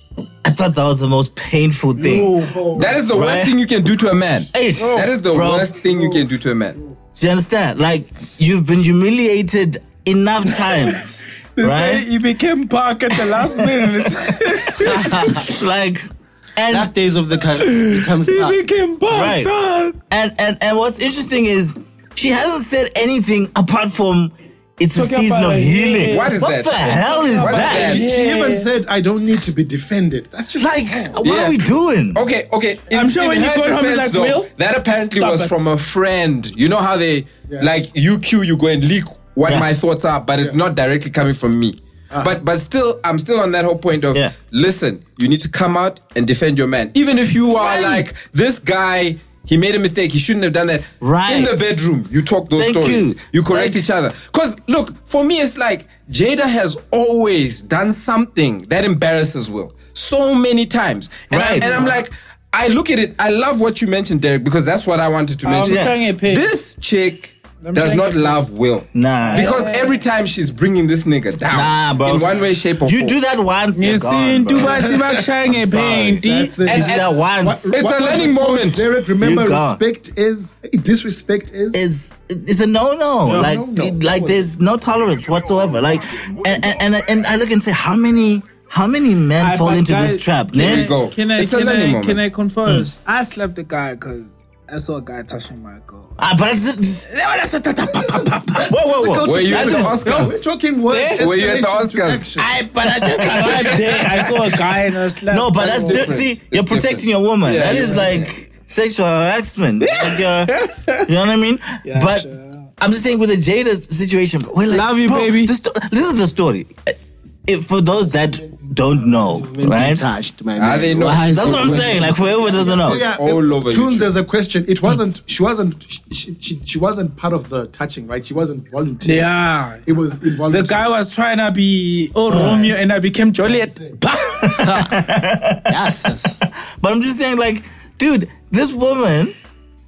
i thought that was the most painful thing That is the worst Right. thing you can do to a man. Ish, That is the bro. worst thing you can do to a man. do you understand like you've been humiliated enough times They say right he became Park at the last minute. like and Last days of the country becomes up. he became Park. Right. dog. And and and what's interesting is she hasn't said anything apart from it's a Talking season about of it. healing. What is that? the hell is What is that? that? She even said, I don't need to be defended. That's just Like, what Yeah. Oh, are we doing? Okay, okay. In- I'm sure in when you her go home, defense, you're like, though, Will, That apparently stop was it. from a friend. You know how they, like, you queue, you go and leak what Yeah. my thoughts are, but it's not directly coming from me. But but still, I'm still on that whole point of Yeah. listen. You need to come out and defend your man, even if you are Right. like this guy. He made a mistake. He shouldn't have done that. Right. in the bedroom, you talk those Thank stories. you. You correct Like- each other. Cause look, for me, it's like Jada has always done something that embarrasses Will so many times, and, Right. I, and I'm like, I look at it. I love what you mentioned, Derek, because that's what I wanted to mention. showing a pic. This chick I'm does showing a not pic. love Will. Nah. Because every time she's bringing this nigga down. Nah, bro. In one way, shape, or You form. do that once, you're You gone, seen bro. Dubai Tibak Shang a painty. that's it. You do that once. It's a was learning the quote, moment. Derek, remember, You can't. respect is disrespect is. It's it's a no no. Like no-no. it- like there's no tolerance whatsoever. Like and and, and I- and I look and say how many how many men I- fall but into guys, this trap? can man? we go. Can I, It's a can, learning I, moment. can I confess? Hmm. I slapped the guy because I saw a guy touching my girl. Ah, but it's, whoa whoa whoa. Were you at the That's- Oscars? We're talking words. Were you at the escalation to Oscars? Ah, action. I, but I just arrived there. I saw a guy and I slapped. No, but him. that's di- different. see, It's you're different. protecting your woman. Yeah, that you're is right. like sexual harassment. Like, uh, you know what I mean? but I'm just saying with the Jada situation, bro, we're like, Love you, bro, baby. This, sto- this is the story. If, for those that don't know, right? touched, my Ah, man. they know. Why is That's it what I'm working? saying. Like whoever doesn't know. all over Tunes, YouTube. there's a question. It wasn't. She wasn't. She, she, she, she wasn't part of the touching, right? She wasn't voluntary. Yeah. It was involuntary. The guy was trying to be oh Romeo and I became Juliet. Bah! Yes, yes. But I'm just saying, like, dude, this woman